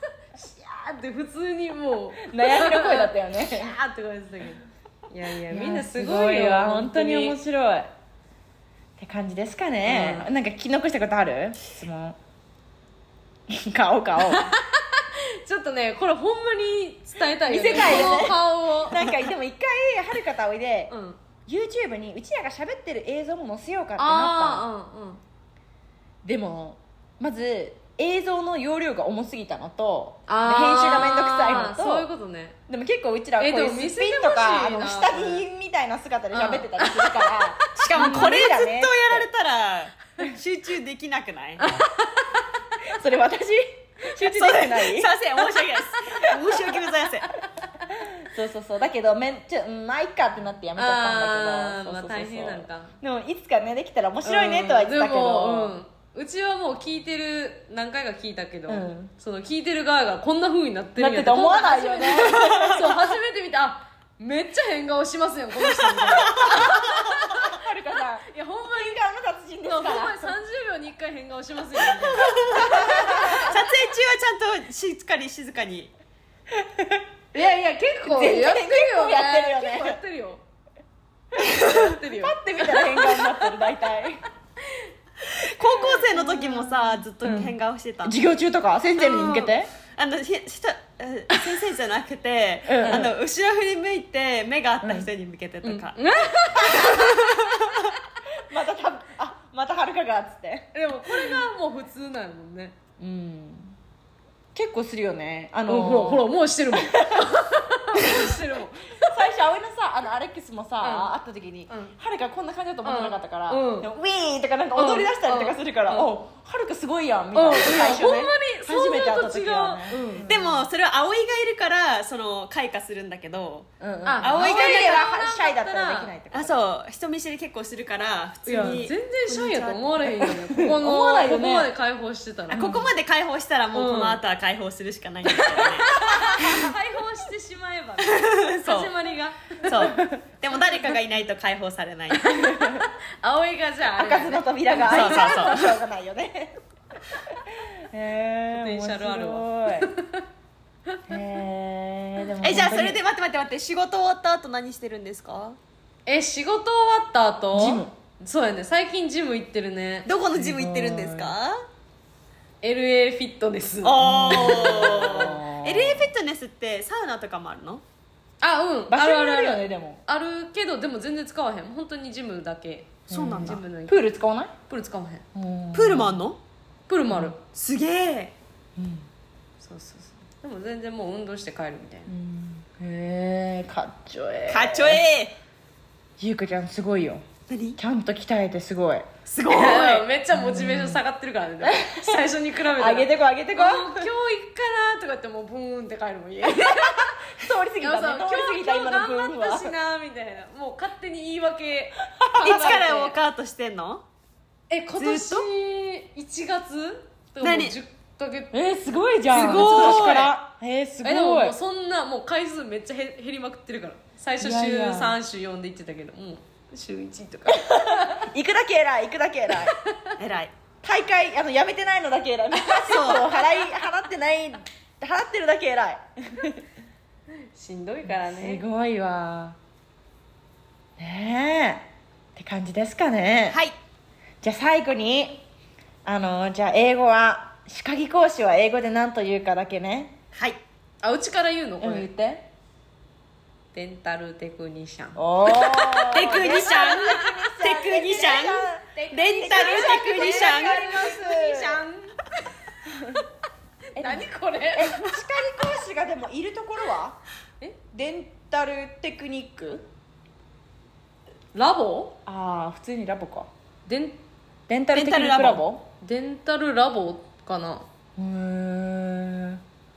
シャーって普通にもう悩みの声だったよよねシャーって声してたけどいやいやみんなすいごいやすよわ本当に面白いって感じですかね、うなんか聞き残したことある質問 顔顔ちょっとねこれほんまに伝えたいよね見せたいよねこの顔 をなんかでも一回はるかとおいで、うん YouTube にうちらが喋ってる映像も載せようかってなったのああでもまず映像の容量が重すぎたのとで編あー集がめんどくさいのとそういうことねでも結構うちらはこういえでもう見すせってぴんとかほあしいなの下着みたいな姿で喋ってたりするから しかもこれずっとやられてたら集中 できなくない それ私集中できてないさせん申し訳ないです申し訳ございませんそうそうそうだけどめんちょうんまあいっかってなってやめちゃったんだけどあーそうそうそうそうまあ大変なんかでもいつかねできたら面白いねとは言ってたけうんでどもうんうちはもう聞いてる何回か聞いたけど、うんその聞いてる側がこんな風になってるなんっやてて思わないよねそう初めて 見てあめっちゃ変顔しますよこの人みた いなはるかさんいやほんま変顔の達人ですにかほんまらに30秒に1回変顔しますよみたいな撮影中はちゃんとしっかり静かにいやいや結構やってるよね全然結構結構ややってるよやってるよパッて見たら変顔になってる大体高校生の時もさずっと変顔してた、授業中とか先生に向けてあのひひとえ先生じゃなくてうんあの後ろ振り向いて目があった人に向けてとか、 またたあまたはるかがっつってでもこれがもう普通なんやもんねうん結構するよねあうんのほらほらもうしてるもんもうしてるもん最初葵のさあのアレックスもさ、うん会った時に、うんはるかこんな感じだと思ってなかったから、うんでもウィーンとかなんか踊り出したりとかするから、うんおはるかすごいやんみたいうんな、い最や初ほんまねに初めて会った想像と違時うはね、うんでもそれは葵がいるからその開花するんだけどうんうんあ葵がいれ葵ばがシャイだったらできないってことあそう人見知り結構するから普通いやに全然シャイやと思われへん よねここの思わないよねここまで解放してたらあ解ここまで解放したらもうこの後は解放するしかないんだけどね、放してしまえ ばねそう 始まりがそうでも誰かがいないと解放さ れない葵がじゃああれ開かずの扉が開いてそうそうもしょうがないよねへーポテンシャルある面白いへーでもえじゃあそれ本で待って待って待って仕事終わった後何してるんですかえ仕事終わった後ジムそうやね最近ジム行ってるねどこのジム行ってるんですか LA フィットネ スうおおん LA フィットネスってサウナとかもあるのあう当んに場ある所あにるよるあるよねでもあるけどでも全然使わへん本当にジムだけそうなんだジムのププール使わないール使わへんプールもあんのプールもある、すげえそうそうそうでも全然もう運動して帰るみたいな、へえかっちょええかっちょええゆうかちゃんすごいよ何ちゃんと鍛えてすごいす ごいめっちゃモチベーション下がってるからね、 でも最初に比べたら上げてこ上げてこもう今日行くかなとか言ってもうブーンって帰るもん家 で通り過ぎそうたね通今り過ぎ日今日た今の頑分張ったはしなみたいなもう勝手に言い訳いつからウォークアウトしてんの え今年ずっと1月ともう何10ヶ月えー、すごいじゃんすごい今年からえー、すごいえでももうそんなもう回数めっちゃへ減りまくってるから最初週いやいや3週4で行ってたけどもう週1とか行くだけ偉い行くだけ偉いえらい大会あのやめてないのだけ偉いそう払い払ってない払ってるだけ偉いしんどいからねすごいわねえって感じですかねはいじゃあ最後にあのじゃあ英語は歯科技講師は英語で何と言うかだけねはいあうちから言うのこれ、言ってデンタルテクニシャンおーテクニシャンテクニシャンレンタルテクニシャンテクニシャンえ何これえ歯科技講師がでもいるところはえデンタルテクニックラボああ普通にラボかデンデンタルテクニックデンタルララボボデンタルラボかなうーん